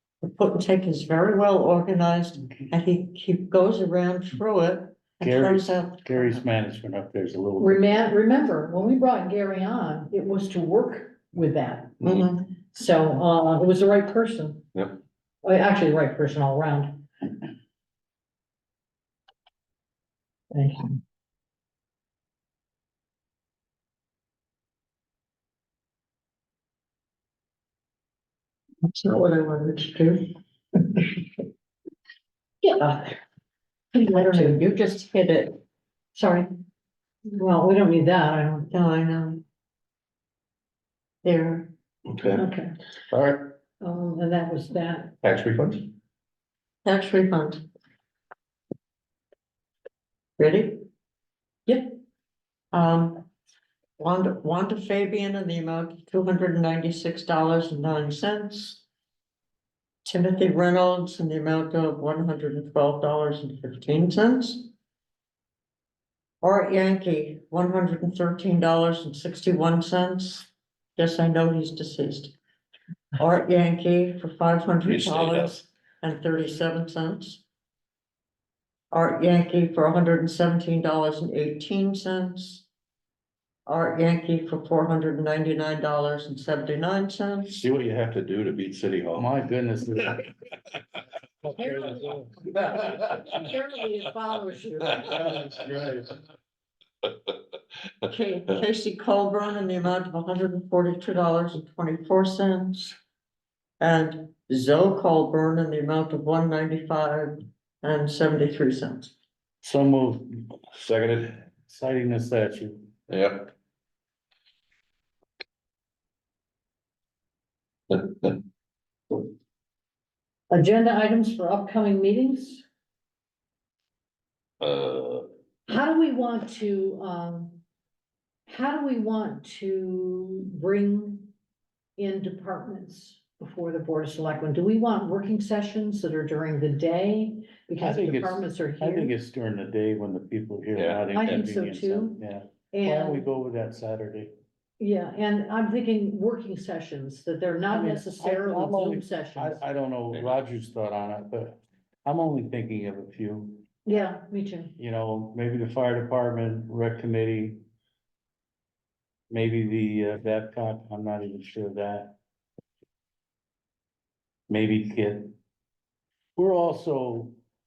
The put and take is very well organized and he, he goes around through it. and Gary- throws out. Gary's management up there is a little. Reman, remember, when we brought Gary on, it was to work with that. Mhm. So, uh, it was the right person. Yep. Well, Actually, the right person all around. Thank you. That's not what I wanted to do. Get out there. I don't know, you just hit it. Sorry, Well, we don't need that, I don't, no, I know. There, Okay, okay, all right, um, and that was that. tax refunds? tax refund. Ready? Yep. Um, Wanda, Wanda Fabian in the amount of two hundred and ninety-six dollars and nine cents. Timothy Reynolds in the amount of one hundred and twelve dollars and fifteen cents. Art Yankee, one hundred and thirteen dollars and sixty-one cents. Yes, I know he's deceased. Art Yankee for five hundred dollars and thirty-seven cents. Art Yankee for hundred and seventeen dollars and eighteen cents. Art Yankee for four hundred and ninety-nine dollars and seventy-nine cents. See what you have to do to beat City Oh, Hall. my goodness. Apparently it follows you. Ca- Casey Colburn in the amount of hundred and forty-two dollars and twenty-four cents. And Zoe Colburn in the amount of one ninety-five and seventy-three cents. So moved, Seconded, citing the statute. yep. Agenda items for upcoming meetings, Uh, how do we want to, um, how do we want to bring in departments before the board of selectmen? Do we want working sessions that are during the day? Because the think it's- departments are I think here. it's during the day when the people here Yeah. are not I think so, inconvenienced, too. yeah. Why don't we And, go with that Saturday? yeah, and I'm thinking working sessions, that they're I not mean, I- necessarily I'm only- Zoom sessions. I, I don't know Yeah. Roger's thought on it, but I'm only thinking of a few, Yeah, me too. you know, maybe the fire department, rec committee. Maybe the uh, Babcock, I'm not even sure of that. Maybe Kit. We're also,